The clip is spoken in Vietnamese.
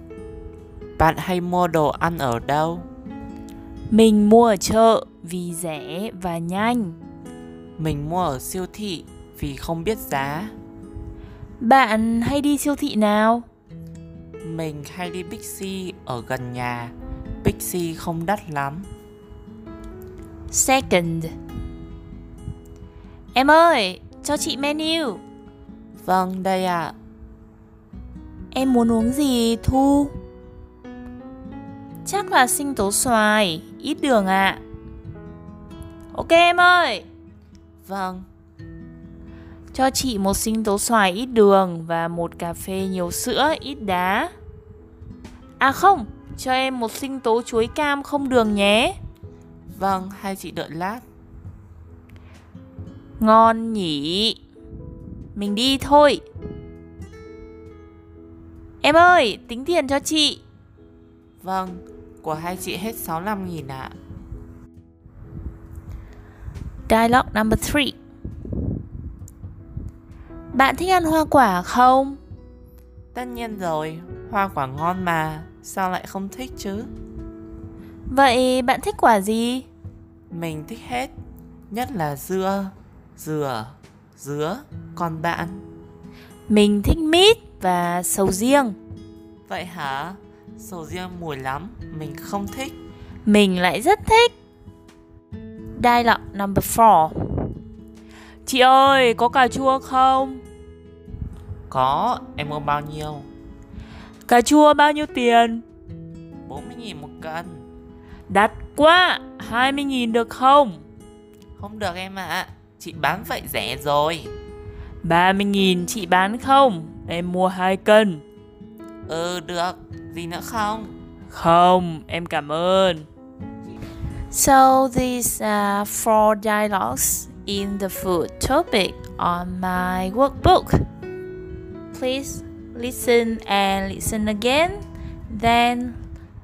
Bạn hay mua đồ ăn ở đâu? Mình mua ở chợ vì rẻ và nhanh. Mình mua ở siêu thị vì không biết giá. Bạn hay đi siêu thị nào? Mình hay đi Big C ở gần nhà. Big C không đắt lắm. Second. Em ơi, cho chị menu. Vâng, đây ạ. Em muốn uống gì Thu? Chắc là sinh tố xoài, ít đường ạ. Ok em ơi, Vâng, cho chị một sinh tố xoài ít đường và một cà phê nhiều sữa ít đá. À không, cho em một sinh tố chuối cam không đường nhé. vâng, hai chị đợi lát. Ngon nhỉ. Mình đi thôi. Em ơi, tính tiền cho chị. Vâng, của hai chị hết 65.000 ạ. Dialogue number 3. Bạn thích ăn hoa quả không? Tất nhiên rồi, hoa quả ngon mà, sao lại không thích chứ? Vậy bạn thích quả gì? Mình thích hết, nhất là dưa, dừa, dứa, còn bạn. Mình thích mít và sầu riêng. Vậy hả? Sầu riêng mùi lắm, mình không thích. Mình lại rất thích. Dialogue number 4. Chị ơi, có cà chua không? Có, em mua bao nhiêu? Cà chua bao nhiêu tiền? 40.000 một cân. Đắt quá, 20.000 được không? Không được em ạ, chị bán vậy rẻ rồi. 30.000 chị bán không? Em mua 2 cân. Ừ được, gì nữa không? Không, em cảm ơn. So these are four dialogues in the food topic on my workbook. Please listen and listen again, then